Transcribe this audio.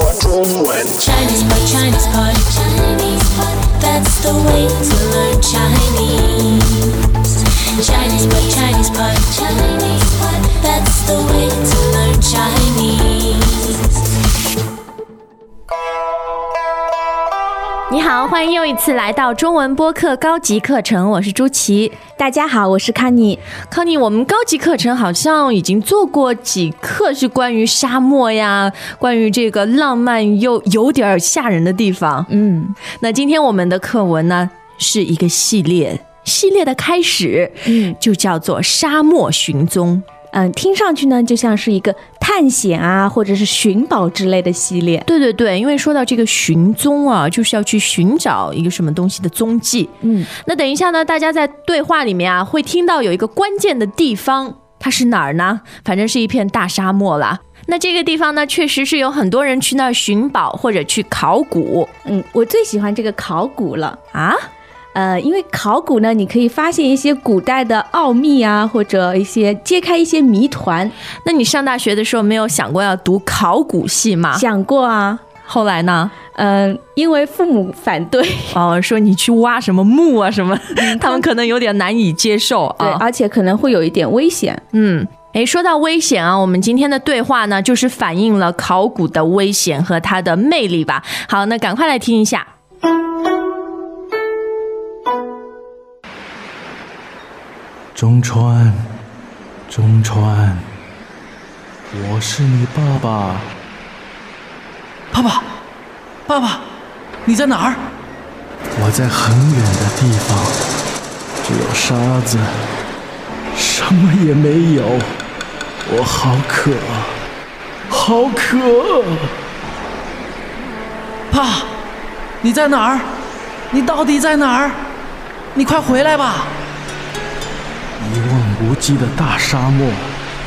中文， Chinese pot, Chinese pot, Chinese pot. That's the way to learn Chinese. Chinese pot, Chinese pot, Chinese pot. That's the way to learn Chinese. 你好，欢迎又一次来到中文播客高级课程，我是朱琪。大家好，我是康妮。康妮，我们高级课程好像已经做过几课，是关于沙漠呀，关于这个浪漫又有点儿吓人的地方。嗯，那今天我们的课文呢，是一个系列，系列的开始，嗯，就叫做沙漠寻踪。嗯，听上去呢就像是一个探险啊，或者是寻宝之类的系列。对对对，因为说到这个寻踪啊，就是要去寻找一个什么东西的踪迹。嗯，那等一下呢，大家在对话里面啊，会听到有一个关键的地方，它是哪儿呢？反正是一片大沙漠啦。那这个地方呢，确实是有很多人去那儿寻宝或者去考古嗯，我最喜欢这个考古了。啊。呃，因为考古呢，你可以发现一些古代的奥秘啊，或者一些揭开一些谜团。那你上大学的时候没有想过要读考古系吗？想过啊，后来呢？嗯、因为父母反对，哦，说你去挖什么墓啊什么，他们可能有点难以接受啊。对，而且可能会有一点危险。嗯，诶，说到危险啊，我们今天的对话呢，就是反映了考古的危险和它的魅力吧。好，那赶快来听一下。中川，中川，我是你爸爸。爸爸，爸爸，你在哪儿？我在很远的地方，只有沙子，什么也没有。我好渴，啊好渴！啊爸，你在哪儿？你到底在哪儿？你快回来吧！一望无际的大沙漠，